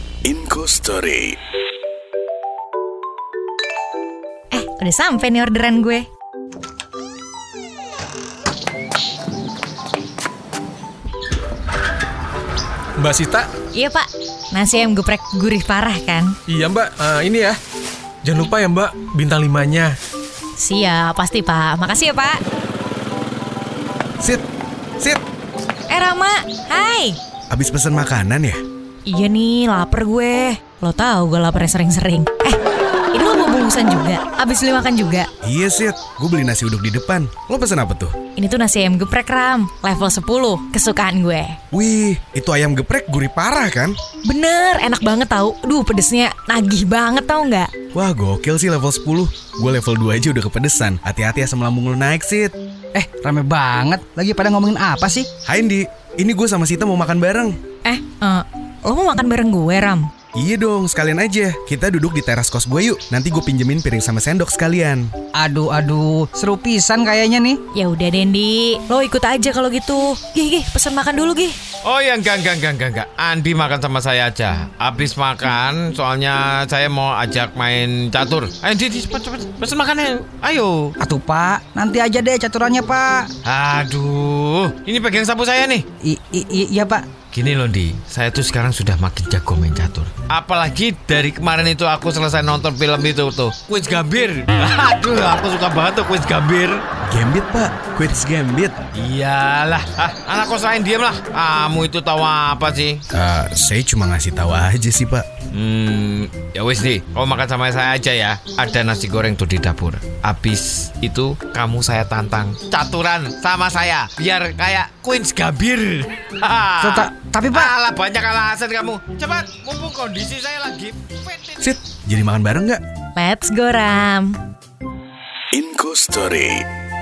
Inco Story. Eh, udah sampai nih orderan gue. Mbak Sita, Iya, Pak. Nasi ayam geprek gurih parah kan? iya Mbak, Eh, ini ya. Jangan lupa ya Mbak, bintang limanya. Siap, pasti, Pak. Makasih ya, Pak. Sit, sit. Eh, Rama. Hai. Abis pesan makanan ya? Iya nih, lapar gue. Lo tahu gue laparnya sering-sering. Eh, ini lo mau bungkusan juga? Abis beli makan juga? Iya Sit, gue beli nasi uduk di depan. Lo pesan apa tuh? Ini tuh nasi ayam geprek, Ram. Level 10. Kesukaan gue. Wih, itu ayam geprek gurih parah kan? Bener, enak banget tau. Duh, pedesnya nagih banget tau nggak? Wah gokil sih level 10 Gue level 2 aja udah kepedesan Hati-hati asam lambung lu naik Sit Eh, rame banget. Lagi pada ngomongin apa sih? Hai Indi, ini gue sama Sita mau makan bareng Eh, eh, lo mau makan bareng gue, Ram? Iya dong, sekalian aja Kita duduk di teras kos gue yuk Nanti gue pinjemin piring sama sendok sekalian Aduh, aduh, seru pisan kayaknya nih. Ya udah, Dendi. Lo ikut aja kalau gitu. Gih, gih, pesan makan dulu, gih. Oh ya enggak enggak enggak enggak enggak. Andi makan sama saya aja. Habis makan, soalnya saya mau ajak main catur. Ayo Andi, Andi, cepet cepet pesen makanan. Ayo. Atuh, Pak. Nanti aja deh caturannya, Pak. Aduh, ini pegang sapu saya nih. I- i- i- iya, Pak. Gini loh Di, saya tuh sekarang sudah makin jago main catur. Apalagi dari kemarin itu aku selesai nonton film itu tuh, Quiz Gambir. Aduh, aku suka banget tuh Quiz Gambir. Gambit pak, quits gambit Iyalah, ah, anak kos lain diam lah. Kamu itu tahu apa sih? Eh, Saya cuma ngasih tahu aja sih pak Hmm, ya wis nih, kamu makan sama saya aja ya. Ada nasi goreng tuh di dapur. Abis itu kamu saya tantang caturan sama saya, biar kayak Queens Gambir. Tata- tapi, Pak- Alah banyak alasan kamu. Cepat, mumpung kondisi saya lagi fit ini. Sit, jadi makan bareng nggak? Let's go, Ram. Inco Story.